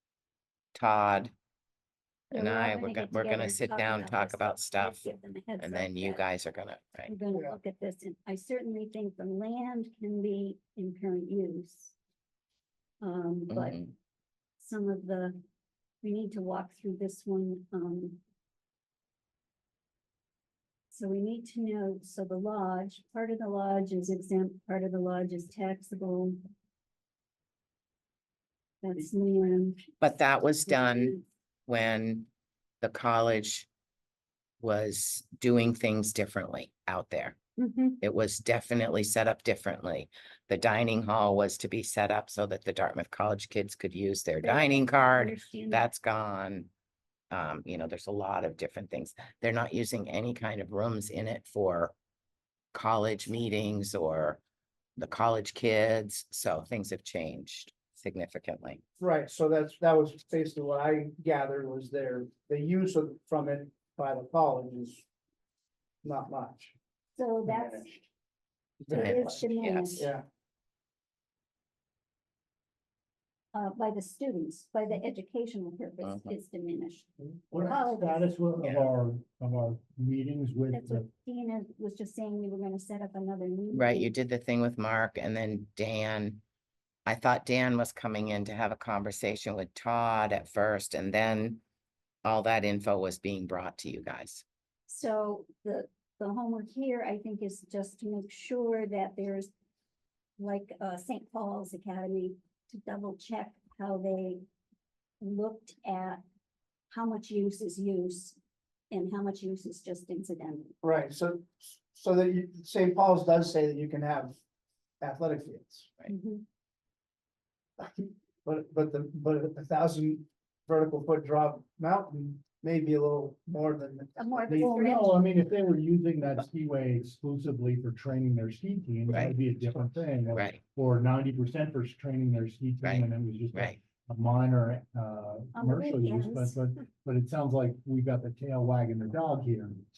Todd, and we I, all we're get gonna, we're together gonna and sit down, about talk this about and stuff, give them a heads and up then you that guys are gonna, right? We're gonna look at this, and I certainly think the land can be in current use. Um, but Mhm. some of the, we need to walk through this one, um. So we need to know, so the lodge, part of the lodge is exempt, part of the lodge is taxable. That's land. But that was done when the college was doing things differently out there. Mhm. It was definitely set up differently. The dining hall was to be set up so that the Dartmouth College kids could use their That- dining I card. understand that. That's gone. Um, you know, there's a lot of different things. They're not using any kind of rooms in it for college meetings or the college kids, so things have changed significantly. Right, so that's, that was basically what I gathered was their, the use of, from it by the college is not much. So that's, Very it Diminished, is much. diminished, Yeah, uh, by the students, by Mm-hmm. the educational purpose Uh-huh. Mhm. is diminished. What Oh, is the status of yeah. our, of our meetings with That's what the, Dina was just saying, we were gonna set up another meeting. Right, you did the thing with Mark and then Dan. I thought Dan was coming in to have a conversation with Todd at first and then all that info was being brought to you guys. So the, the homework here, I think, is just to make sure that there's like, uh, St. Paul's Academy to double check how they looked at how much use is use and how much use is just incidental. right, so, so that you, St. Paul's does say that you can have athletic fields. Right. Mhm. But, but the, but a thousand vertical foot drop mountain may be a little more than. A more of a They- well, stretch. no, uh, I mean, if they were using that skiway exclusively for training their ski team, that Right. would be a different thing. or- Right, Or ninety percent for training their ski Right. team, and it was just a right. a minor, uh, On the commercial use, but, weekends. but, but it sounds like we got the tail wagging the dog here.